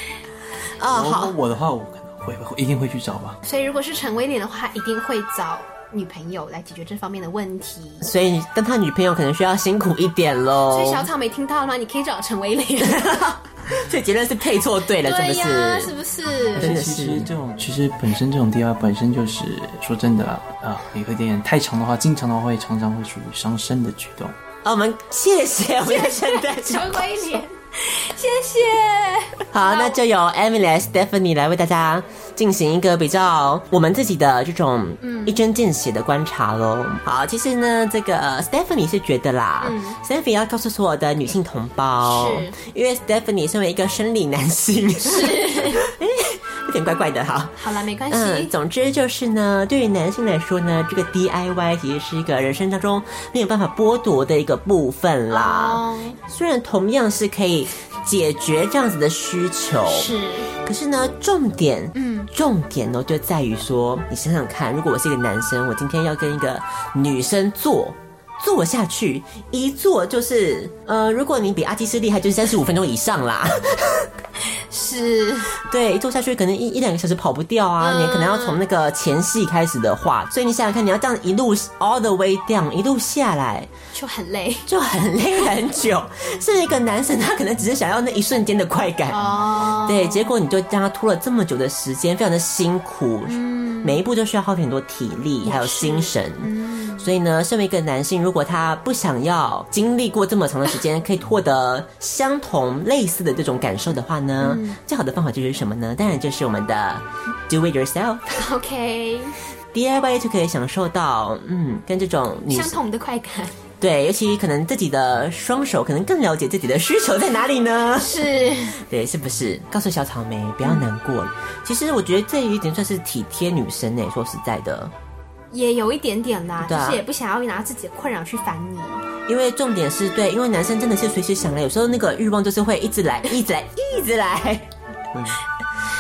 哦，我好，我的话，我可能会会一定会去找吧。所以如果是陈威廉的话，他一定会找女朋友来解决这方面的问题。所以但他女朋友可能需要辛苦一点喽。所以小草莓听到了吗？你可以找陈威 廉。所以结论是配错对了，是不对呀，是？是不是？真 但的是是其实这种，其实本身这种 DIY 本身就是说真的啊、有一点太长的话，经常的话会常常会属于伤身的举动。啊，我们谢谢我们的圣诞小陈威廉，谢谢。 好，那就由 Emily 来 Stephanie 来为大家进行一个比较我们自己的这种嗯一针见血的观察喽。好，其实呢，这个呃 Stephanie 是觉得啦、s 嗯 t e p h a n i e 要告诉所有的女性同胞，因为 Stephanie 身为一个生理男性， 是有点怪怪的哈。好了，没关系。嗯，总之就是呢，对于男性来说呢，这个 DIY 其实是一个人生当中没有办法剥夺的一个部分啦。哦，虽然同样是可以解决这样子的需求，是可是呢，重点，嗯，重点呢就在于说，你想想看，如果我是一个男生，我今天要跟一个女生做。做下去，一做就是，呃，如果你比阿基斯厉害，就是三十五分钟以上啦。是，对，一坐下去可能一一两个小时跑不掉啊，你可能要从那个前戏开始的话，所以你想想看，你要这样一路 all the way down 一路下来，就很累就很累很久。是一个男神，他可能只是想要那一瞬间的快感，哦。对，结果你就让他拖了这么久的时间，非常的辛苦，嗯每一步都需要耗费很多体力还有心神。嗯所以呢，身为一个男性，如果他不想要经历过这么长的时间，可以获得相同类似的这种感受的话呢，嗯最好的方法就是什么呢？当然就是我们的 do it yourself OK， DIY 就可以享受到，嗯，跟这种女相同的快感对，尤其可能自己的双手可能更了解自己的需求在哪里呢？是对，是不是？告诉小草莓不要难过了。其实我觉得这有一点算是体贴女生呢、说实在的，也有一点点啦，对啊就是也不想要拿自己的困扰去烦你。因为重点是对，因为男生真的是随时想来，有时候那个欲望就是会一直来，一直来，一直来。会吗？